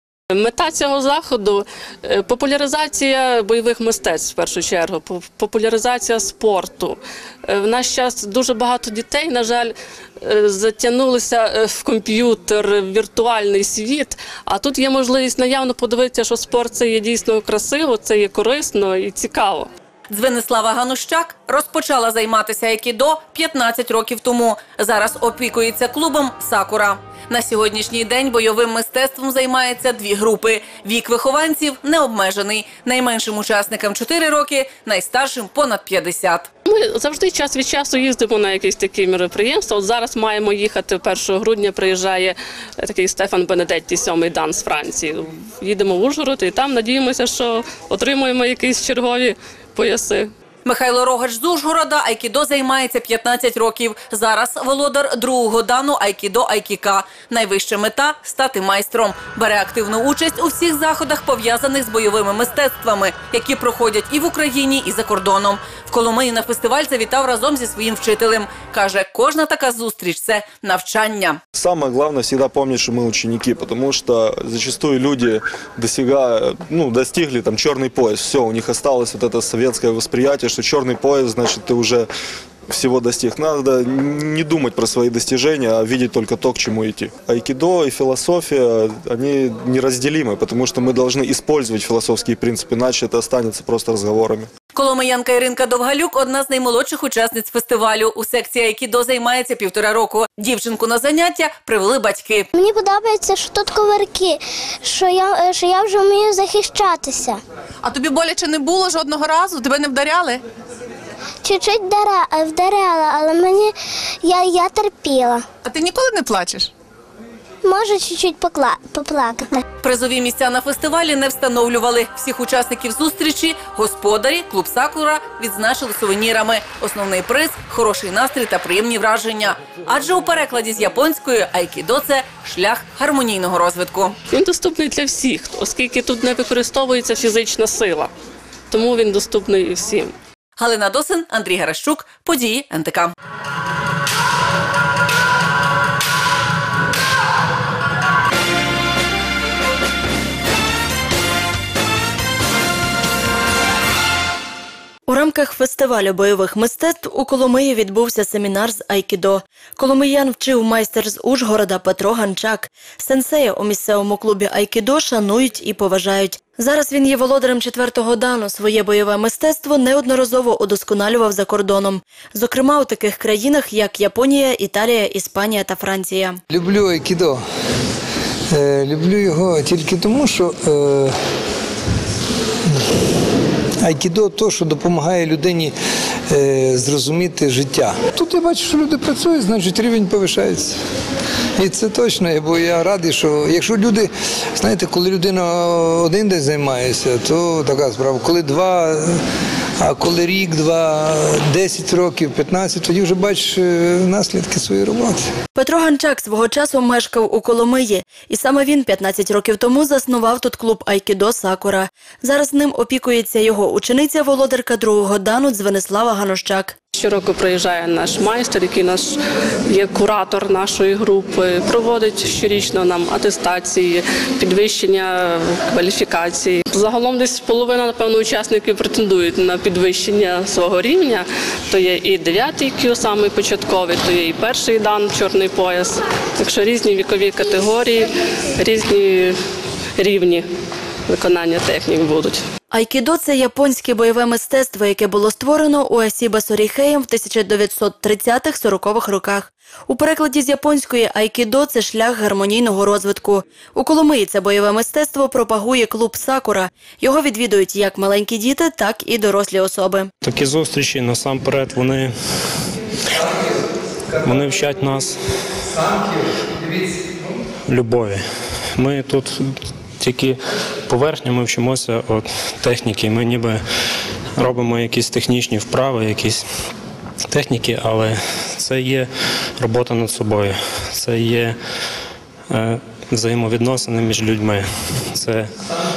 Мета цього заходу е, популяризація бойових мистецтв в першу чергу, популяризація спорту. Е, В наш час дуже багато дітей, на жаль, е, затягнулися в комп'ютер, в віртуальний світ. А тут є можливість наявно подивитися, що спорт це є дійсно красиво, це є корисно і цікаво. Дзвенислава Ганущак розпочала займатися айкідо 15 років тому. Зараз опікується клубом Сакура. На сьогоднішній день бойовим мистецтвом займаються дві групи. Вік вихованців не обмежений. Найменшим учасникам 4 роки, найстаршим понад 50. Ми завжди час від часу їздимо на якісь такі мероприємства. От зараз маємо їхати 1 грудня. Приїжджає е, такий Стефан Бенедетті, сьомий дан з Франції. Їдемо в Ужгород і там надіємося, що отримуємо якісь чергові пояси. Михайло Рогач з Ужгорода айкідо займається 15 років. Зараз володар другого дану айкідо айкіка. Найвища мета стати майстром. Бере активну участь у всіх заходах, пов'язаних з бойовими мистецтвами, які проходять і в Україні, і за кордоном. Коломиї на фестиваль завітав разом зі своїм вчителем. Каже, кожна така зустріч це навчання. Саме головне завжди пам'ятати, що ми ученики, тому що зачастую люди досягали, ну, достигли там чорний пояс. Все, у них залишилось вот это советское восприятие, що чорний пояс, значить, ти вже всього достиг. Треба не думати про свої достижения, а видеть только то, к чему идти. Айкидо и философия, они неразделимы, потому что мы должны использовать философские принципы, иначе это останется просто розговорами. Коломиянка Іринка Довгалюк одна з наймолодших учасниць фестивалю. У секції айкідо займається півтора року. Дівчинку на заняття привели батьки. Мені подобається, що тут коварки, що я, е, що я вже вмію захищатися. А тобі боляче не було жодного разу? Тебе не вдаряли? Чуть-чуть е, вдаряла, але мені я, я терпіла. А ти ніколи не плачеш? Можу чуть-чуть покла, поплакати. Призові місця на фестивалі не встановлювали. Всіх учасників зустрічі господарі, клуб Сакура відзначили сувенірами. Основний приз хороший настрій та приємні враження. Адже у перекладі з японської айкідо це шлях гармонійного розвитку. Він доступний для всіх, оскільки тут не використовується фізична сила. Тому він доступний і всім. Галина Досин, Андрій Геращук, події НТК. У рамках фестивалю бойових мистецтв у Коломиї відбувся семінар з Айкідо. Коломиян вчив майстер з Ужгорода Петро Ганчак. Сенсея у місцевому клубі Айкідо шанують і поважають. Зараз він є володарем четвертого дану. Своє бойове мистецтво неодноразово удосконалював за кордоном. Зокрема, у таких країнах, як Японія, Італія, Іспанія та Франція. Люблю айкідо. Е, люблю його тільки тому, що е, айкідо то, що допомагає людині е, зрозуміти життя. Тут я бачу, що люди працюють, значить рівень повишається. І це точно, бо я радий, що якщо люди, знаєте, коли людина один день займається, то така справа. Коли два, а коли рік, два, 10 років, 15, тоді вже бачиш е, наслідки своєї роботи. Петро Ганчак свого часу мешкав у Коломиї, і саме він 15 років тому заснував тут клуб Айкідо Сакура. Зараз ним опікується його учениця володарка другого дану Звенислава Ганощак. Щороку приїжджає наш майстер, який наш є куратор нашої групи, проводить щорічно нам атестації, підвищення кваліфікації. Загалом десь половина, напевно, учасників претендують на підвищення свого рівня. То є і дев'ятий кю, самий початковий, то є і перший дан, чорний пояс. Так що різні вікові категорії, різні рівні виконання технік будуть. Айкідо це японське бойове мистецтво, яке було створено у Асіба Соріхеєм в 1930-40-х роках. У перекладі з японської айкідо це шлях гармонійного розвитку. У Коломиї це бойове мистецтво пропагує клуб Сакура. Його відвідують як маленькі діти, так і дорослі особи. Такі зустрічі насамперед вони, вони вчать нас любові. Ми тут тільки поверхня, ми вчимося от техніки. Ми ніби робимо якісь технічні вправи, якісь техніки, але це є робота над собою. Це є е, взаємовідносини між людьми. Це,